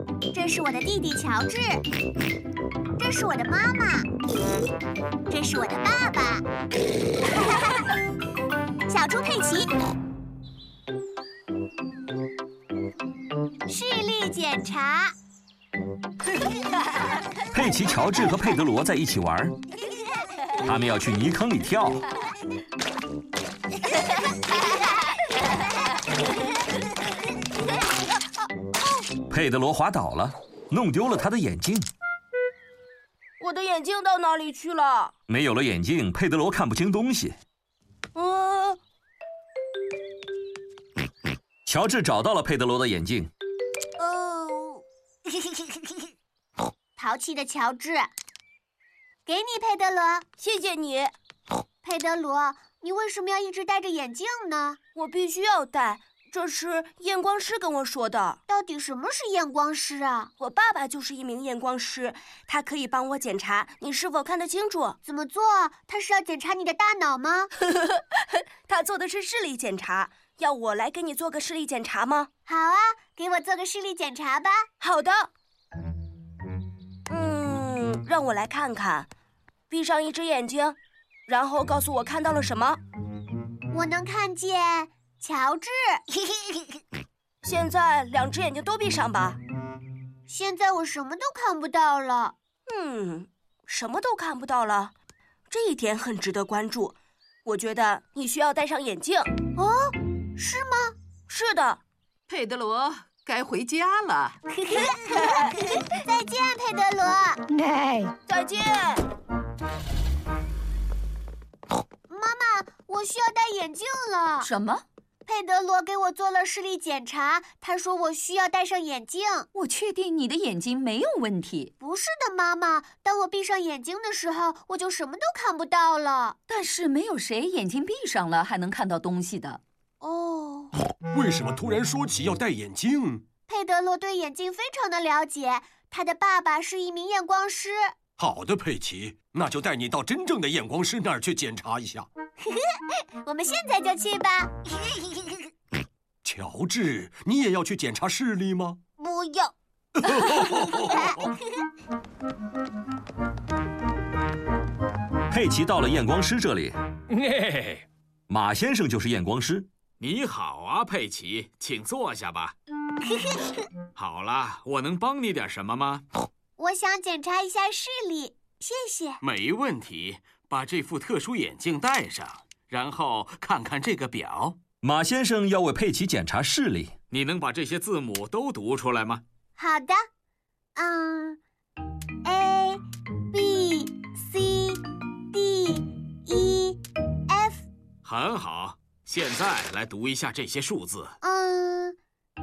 这是我的弟弟乔治，这是我的妈妈，这是我的爸 爸。小猪佩奇，视力检查。佩奇、乔治和佩德罗在一起玩儿，他们要去泥坑里跳。佩德罗滑倒了，弄丢了他的眼镜。我的眼镜到哪里去了？没有了眼镜，佩德罗看不清东西。哦嗯、乔治找到了佩德罗的眼镜，哦， 淘气的乔治，给你佩德罗。谢谢你，佩德罗，你为什么要一直戴着眼镜呢？我必须要戴。这是验光师跟我说的。到底什么是验光师啊？我爸爸就是一名验光师，他可以帮我检查你是否看得清楚。怎么做啊？他是要检查你的大脑吗？他做的是视力检查，要我来给你做个视力检查吗？好啊，给我做个视力检查吧。好的。嗯，让我来看看。闭上一只眼睛，然后告诉我看到了什么。我能看见乔治。 现在两只眼睛都闭上吧。现在我什么都看不到了。嗯，什么都看不到了，这一点很值得关注。我觉得你需要戴上眼镜。哦，是吗？是的，佩德罗该回家了。再见，佩德罗。再见。妈妈，我需要戴眼镜了。什么？佩德罗给我做了视力检查，他说我需要戴上眼镜。我确定你的眼睛没有问题，不是的，妈妈。当我闭上眼睛的时候，我就什么都看不到了。但是没有谁眼睛闭上了还能看到东西的。哦，为什么突然说起要戴眼镜？佩德罗对眼镜非常的了解，他的爸爸是一名验光师。好的，佩奇，那就带你到真正的验光师那儿去检查一下。我们现在就去吧。乔治，你也要去检查视力吗？不用。 佩奇到了验光师这里，嘿，马先生就是验光师。你好啊，佩奇，请坐下吧。好啦，我能帮你点什么吗？我想检查一下视力，谢谢。没问题，把这副特殊眼镜戴上，然后看看这个表。马先生要为佩奇检查视力。你能把这些字母都读出来吗？好的，嗯，A B C D E F，很好，现在来读一下这些数字。嗯，